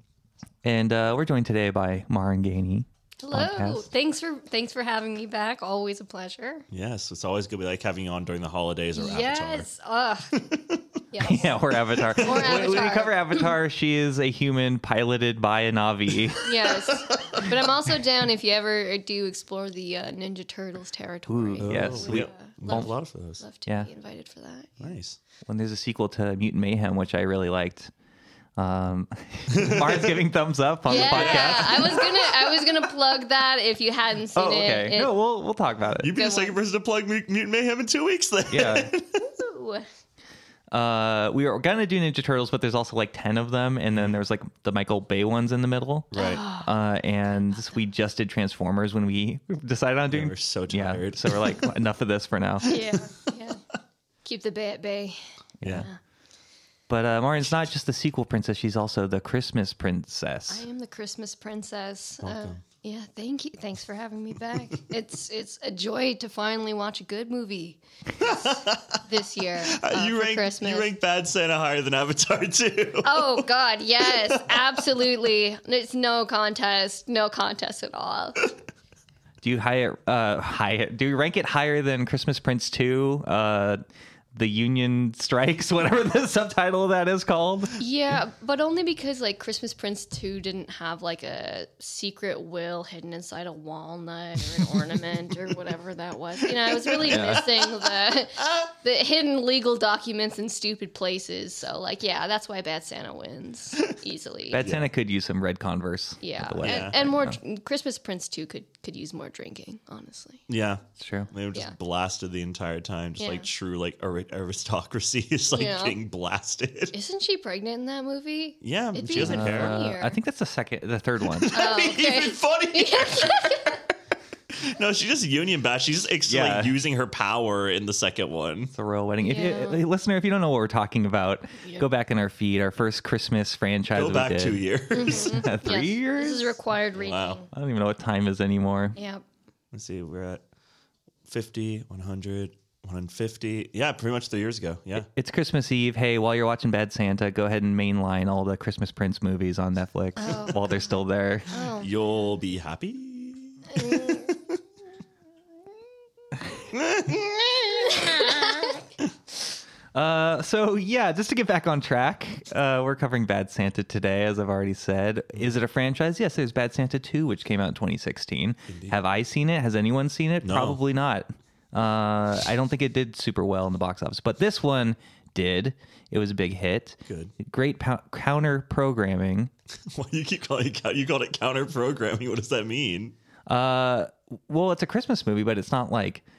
And uh, we're joined today by Marin Gainey. Hello, Podcast. thanks for thanks for having me back. Always a pleasure. Yes, it's always gonna be like having you on during the holidays or Avatar. Yes. Ugh. yes. Yeah, or Avatar. When- When we Avatar. cover Avatar, she is a human piloted by a Navi. Yes. But I'm also down if you ever do explore the uh, Ninja Turtles territory. Ooh, yes. Oh, we, We- we got a lot of those. Oh, Love to Yeah. be invited for that. Nice. when there's a sequel to Mutant Mayhem, which I really liked. Um, Mara's giving thumbs up on Yeah, the podcast. I was gonna I was gonna plug that if you hadn't seen Oh, it. okay. It- no, we'll we'll talk about it. You'd be Good the second one. person to plug Mut- Mutant Mayhem in two weeks then. yeah, Woo! Uh, we were gonna do Ninja Turtles, but there's also like ten of them, and then there's like the Michael Bay ones in the middle. Right. Uh, and we just did Transformers when we decided on doing. We're so yeah, tired. so we're like enough of this for now. Yeah, yeah. Keep the bay at bay. yeah. But uh, Marion's not just the sequel princess; she's also the Christmas princess. I am the Christmas princess. Uh, yeah, thank you. Thanks for having me back. it's it's a joy to finally watch a good movie this year uh, you for rank Christmas. you rank Bad Santa higher than Avatar too. Oh God, yes, absolutely. It's no contest, no contest at all. Do you higher, uh, higher? Do you rank it higher than Christmas Prince Two? Uh, the Union Strikes, whatever the subtitle of that is called. Yeah, but only because like Christmas Prince 2 didn't have like a secret will hidden inside a walnut or an ornament or whatever that was. You know, I was really missing the the hidden legal documents in stupid places. So like, yeah, that's why Bad Santa wins easily. Bad Santa could use some red Converse. yeah. by the way. Yeah. And, and more dr- Christmas Prince 2 could could use more drinking, honestly. yeah. it's true. They were just Yeah. blasted the entire time, just Yeah. like true like ar- aristocracy is like Yeah. getting blasted. Isn't she pregnant in that movie? Yeah, It'd she be doesn't even care. Uh, funnier. I think that's the second, the third one. Oh, Even funny. no, she just union bash. She's just ex- like Yeah. using her power in the second one. the royal wedding. If you, Yeah. listener, if you don't know what we're talking about, Yeah. go back in our feed. Our first Christmas franchise. Go we back did. two years. Mm-hmm. Three Yes, years. This is required reading. Wow. I don't even know what time is anymore. Yeah. Let's see, we're at 50, 100, 150. Yeah, pretty much three years ago. Yeah. It's Christmas Eve. Hey, while you're watching Bad Santa, go ahead and mainline all the Christmas Prince movies on Netflix Oh. while they're still there. You'll be happy. Uh, so yeah, just to get back on track, uh, we're covering Bad Santa today, as I've already said. Is it a franchise? Yes, there's Bad Santa 2, which came out in 2016. Have I seen it? Has anyone seen it? Probably not. Uh, I don't think it did super well in the box office, but this one did. It was a big hit. Good. Great pou- counter programming. Why do you keep calling it, coun- you called it counter programming? What does that mean? Uh, well, it's a Christmas movie, but it's not like